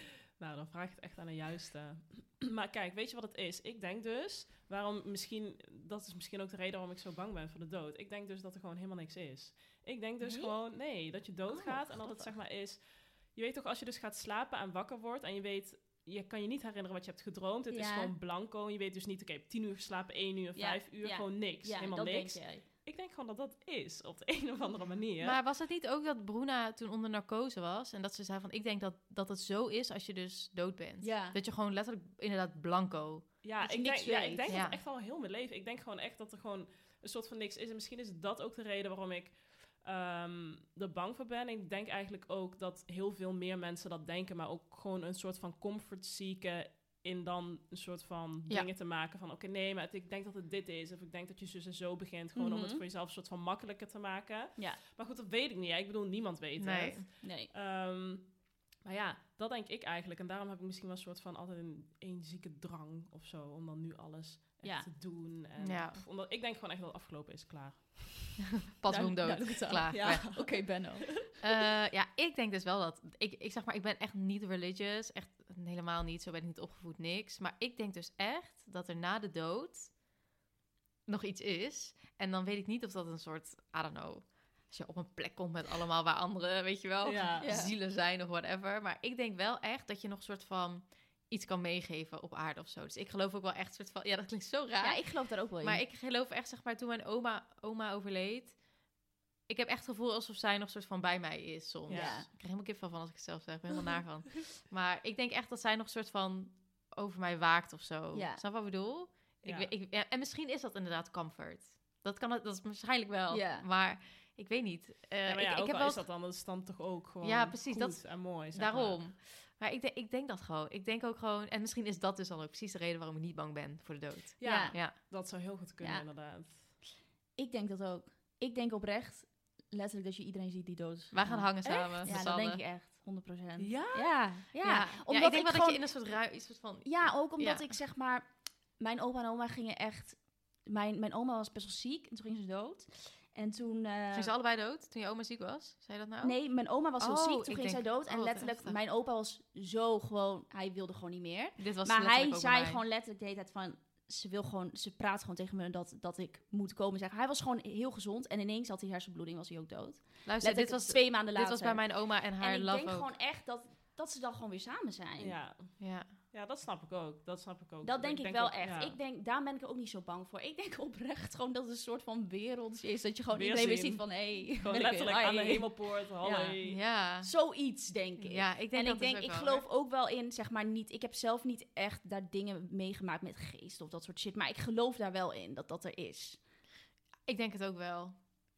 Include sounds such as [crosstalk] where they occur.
Nou, dan vraag ik het echt aan de juiste. [clears throat] Maar kijk, weet je wat het is? Ik denk dus, waarom misschien, dat is misschien ook de reden waarom ik zo bang ben voor de dood. Ik denk dus dat er gewoon helemaal niks is. Ik denk dus Nee? Oh, gewoon, nee, dat je doodgaat en dat het grappig. zeg maar is. Je weet toch, als je dus gaat slapen en wakker wordt en je weet, je kan je niet herinneren wat je hebt gedroomd. Het is Ja. gewoon blanco. En je weet dus niet, oké, ik heb tien uur geslapen, één uur, Ja, vijf uur, ja. gewoon niks. ja, helemaal dat niks. denk jij. Ik denk gewoon dat dat is, op de [laughs] een of andere manier. Maar was het niet ook dat Bruna toen onder narcose was en dat ze zei van ik denk dat, dat het zo is als je dus dood bent. Ja. Dat je gewoon letterlijk inderdaad blanco. Ja, Dat je ik denk, niks ja, ik weet. denk Ja. dat echt al heel mijn leven. Ik denk gewoon echt dat er gewoon een soort van niks is. En misschien is dat ook de reden waarom ik ehm, er bang voor ben. Ik denk eigenlijk ook dat heel veel meer mensen dat denken, maar ook gewoon een soort van comfort seeken in dan een soort van Ja. dingen te maken van oké nee maar het- ik denk dat het dit is of ik denk dat je zus en zo begint gewoon om het Mhm. voor jezelf een soort van makkelijker te maken Ja. maar goed dat weet ik niet ja. ik bedoel niemand weet Nee. het Nee. Ehm, maar ja, dat denk ik eigenlijk. En daarom heb ik misschien wel een soort van altijd een, een zieke drang of zo. Om dan nu alles echt Ja. te doen. En Ja. pff, omdat, ik denk gewoon echt dat het afgelopen is, klaar. Pas boem dood. Klaar. Ja. Oké, Benno. Eh, ja, ik denk dus wel dat. Ik, ik zeg maar, ik ben echt niet religious. Echt helemaal niet. Zo ben ik niet opgevoed, niks. Maar ik denk dus echt dat er na de dood nog iets is. En dan weet ik niet of dat een soort, I don't know. Als je op een plek komt met allemaal waar anderen, weet je wel, Ja. Ja. zielen zijn of whatever. Maar ik denk wel echt dat je nog een soort van iets kan meegeven op aarde of zo. Dus ik geloof ook wel echt een soort van. Ja, dat klinkt zo raar. Ja, ik geloof daar ook wel in. Maar ik geloof echt, zeg maar, toen mijn oma, oma overleed... Ik heb echt het gevoel alsof zij nog soort van bij mij is soms. Ja. Ik krijg helemaal kip van als ik het zelf zeg. Ik ben helemaal naar [laughs] van. Maar ik denk echt dat zij nog soort van over mij waakt of zo. Ja. Snap je wat ik bedoel? Ja. Ik, weet- ik, ja, en misschien is dat inderdaad comfort. Dat kan het, dat is waarschijnlijk wel. Ja. Maar ik weet niet. Eh, Ja, maar ja, ik, ook ik heb al wel is dat dan, dat is dan toch ook gewoon Ja, precies, goed dat- en mooi. zeg Daarom. maar. Maar ik, denk- ik denk dat gewoon. Ik denk ook gewoon... En misschien is dat dus dan ook precies de reden waarom ik niet bang ben voor de dood. Ja, Ja. Ja. dat zou heel goed kunnen Ja. inderdaad. Ik denk dat ook. Ik denk oprecht, letterlijk dat je iedereen ziet die dood is. Wij gaan gegaan. hangen samen. Ja, met dat z'n denk allen. ik echt. 100 procent. Ja? Ja, ja. Omdat Omdat ik denk ik wel dat gewoon- je in een soort ruis, iets soort van... Ja, ook omdat Ja. ik zeg maar... Mijn opa en oma gingen echt... Mijn, mijn oma was best wel ziek en toen ging ze dood. En toen... eh, Zijn ze allebei dood toen je oma ziek was? Zei je dat nou? Nee, mijn oma was heel Oh, ziek, toen ik ging zij denk, dood. oh, En wat letterlijk, heftig. mijn opa was zo gewoon... Hij wilde gewoon niet meer. Dit was maar letterlijk hij ook bij zei mij. gewoon letterlijk de hele tijd van... Ze, wil gewoon, ze praat gewoon tegen me dat, dat ik moet komen zeggen. Hij was gewoon heel gezond. En ineens had hij hersenbloeding, was hij ook dood. Luister, Letterlijk Dus dit was, twee maanden dit later. was bij mijn oma en haar En ik love denk ook. gewoon echt dat, dat ze dan gewoon weer samen zijn. Ja. Ja. ja, dat snap ik ook. Dat snap ik ook. Dat denk ik, wel ook- echt. ja. Ik denk, daar ben ik er ook niet zo bang voor. Ik denk [laughs] oprecht gewoon dat het een soort van wereldje is. Dat je gewoon Weer iedereen weer zien. ziet van, hé, hey, Gewoon letterlijk aan de hemelpoort. Hallo. Ja. Ja. Zoiets, denk ik. ja, ik denk en dat ik dus denk, ook ik wel, geloof hoor. ook wel in, zeg maar niet. Ik heb zelf niet echt daar dingen meegemaakt met geest of dat soort shit. Maar ik geloof daar wel in dat dat er is. Ik denk het ook wel.